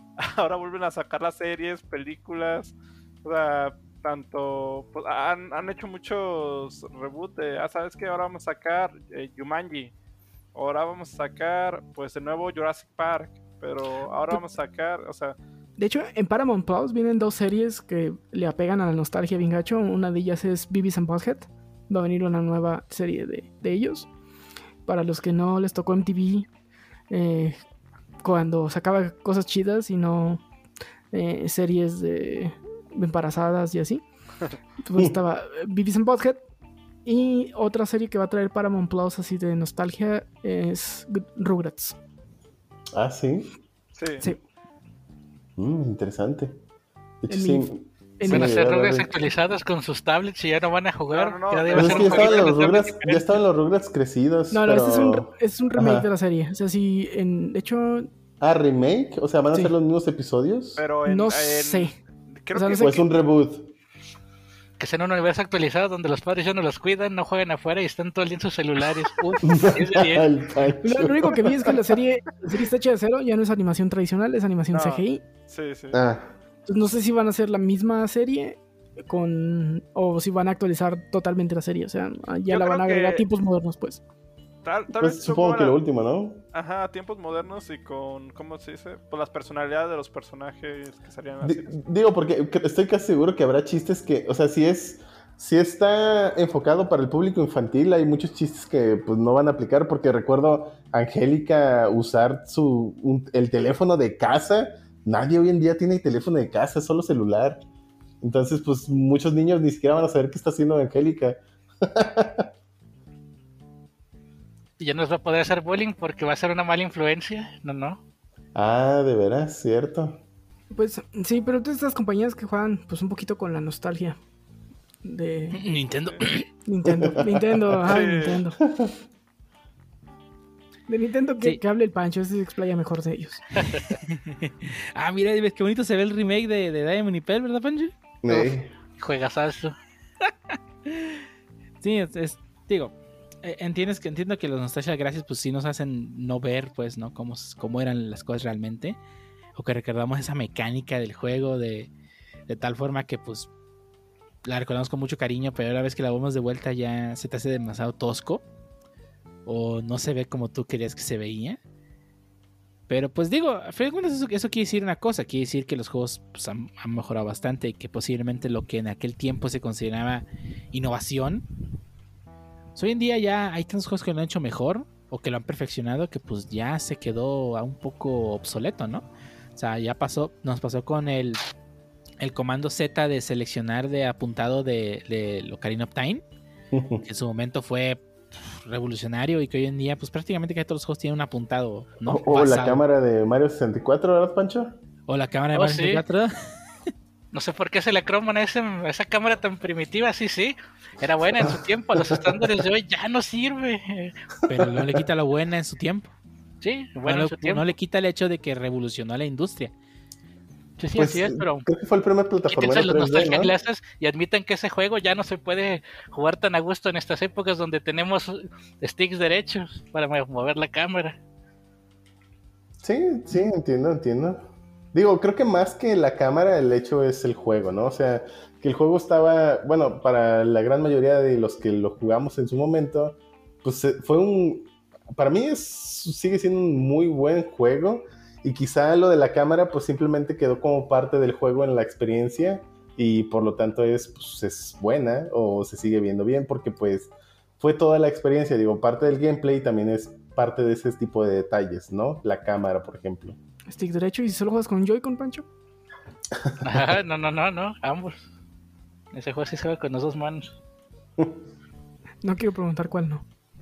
Ahora vuelven a sacar las series, películas. O sea, tanto. Pues, han, han hecho muchos reboots de. Ah, ¿sabes qué? Ahora vamos a sacar eh, Jumanji. Ahora vamos a sacar, pues, el nuevo Jurassic Park. Pero ahora vamos a sacar, o sea, De hecho, en Paramount Plus vienen dos series que le apegan a la nostalgia bien gacho. Una de ellas es Beavis and Butthead. Va a venir una nueva serie de, de ellos. Para los que no les tocó MTV, eh, cuando sacaba cosas chidas y no eh, series de embarazadas y así. Pues estaba Beavis and Butthead. Y otra serie que va a traer Paramount Plus así de nostalgia es Rugrats. Ah, sí. sí. Sí. Mm, interesante. De hecho, En sí. mi- En Van a Sí, ser rugas actualizadas con sus tablets y ya no van a jugar. No, no, no, pero Pero es que ya estaban los Rugrats, ya estaban los Rugrats crecidos. No, no, este es un, pero- es un remake Ajá. de la serie. O sea, sí, en, de hecho, Ah, remake. O sea, van a Sí. ser los mismos episodios. Pero en, no en- sé. Creo O sea, que no sé o es un reboot. Que sea un universo actualizado donde los padres ya no los cuidan, no juegan afuera y están todo el día en sus celulares. Uf. Lo, lo único que vi es que la serie, la serie está hecha de cero, ya no es animación tradicional, es animación No. CGI. Sí, sí. Ah, Entonces, no sé si van a hacer la misma serie con o si van a actualizar totalmente la serie. O sea, ya Yo la van a agregar que- tiempos modernos, pues. Tal, tal pues vez supongo que la- lo último, ¿no? Ajá, tiempos modernos y con, ¿cómo se dice? Pues las personalidades de los personajes que salían así. Di- digo, porque que- estoy casi seguro que habrá chistes que, o sea, si es, si está enfocado para el público infantil, hay muchos chistes que pues no van a aplicar, porque recuerdo a Angélica usar su, un- el teléfono de casa. Nadie hoy en día tiene teléfono de casa, es solo celular. Entonces, pues muchos niños ni siquiera van a saber qué está haciendo Angélica. Y ya no nos va a poder hacer bullying porque va a ser una mala influencia. No, no. Ah, de veras, cierto. Pues sí, pero todas estas compañías que juegan pues un poquito con la nostalgia de Nintendo. Nintendo. Nintendo, ajá, Sí. Nintendo. De Nintendo que, Sí. que hable el Pancho, ese se explaya mejor de ellos. ah, mira, ves qué bonito se ve el remake de, de Diamond y Pearl, ¿verdad, Pancho? Eh, Juegazazo. Sí, es, es- digo, entiendes que entiendo que los nostalgia gracias pues sí nos hacen no ver pues, ¿no? Cómo, cómo eran las cosas realmente. O que recordamos esa mecánica del juego de, de tal forma que pues la recordamos con mucho cariño, pero ahora vez que la vemos de vuelta ya se te hace demasiado tosco. O no se ve como tú querías que se veía. Pero pues digo, eso, quiere decir una cosa, quiere decir que los juegos pues, han, mejorado bastante y que posiblemente lo que en aquel tiempo se consideraba innovación, hoy en día ya hay tantos juegos que lo han hecho mejor o que lo han perfeccionado que pues ya se quedó a un poco obsoleto, ¿no? O sea, ya pasó, nos pasó con el, el comando Z de seleccionar de apuntado de, de Ocarina of Time, que en su momento fue revolucionario y que hoy en día pues prácticamente casi todos los juegos tienen un apuntado, ¿no? O, o la cámara de Mario 64, ¿verdad, Pancho? O la cámara de Oh, Mario sí. 64. No sé por qué se le croman a, ese- a esa cámara tan primitiva, sí, sí. Era buena en su tiempo, a los estándares de hoy ya no sirve. pero no le quita lo buena en su tiempo. Sí, No bueno, en le- su tiempo. no le quita el hecho de que revolucionó la industria. Sí, sí, Pues, así es, pero Creo que fue el primer quítense los 3D, nostalgia ¿no? y admitan que ese juego ya no se puede jugar tan a gusto en estas épocas donde tenemos sticks derechos para mo- mover la cámara. Sí, sí, entiendo, entiendo. Digo, creo que más que la cámara, el hecho es el juego, ¿no? O sea, que el juego estaba, bueno, para la gran mayoría de los que lo jugamos en su momento, pues eh, fue un, para mí es, sigue siendo un muy buen juego y quizá lo de la cámara pues simplemente quedó como parte del juego en la experiencia y por lo tanto es, pues, es buena o se sigue viendo bien porque pues fue toda la experiencia, digo, parte del gameplay también es parte de ese tipo de detalles, ¿no? La cámara, por ejemplo. Stick derecho y si solo juegas con un Joy-Con, Pancho. Ajá, no, no, no, no, ambos. Ese juego sí se ve con las dos manos. No quiero preguntar cuál no.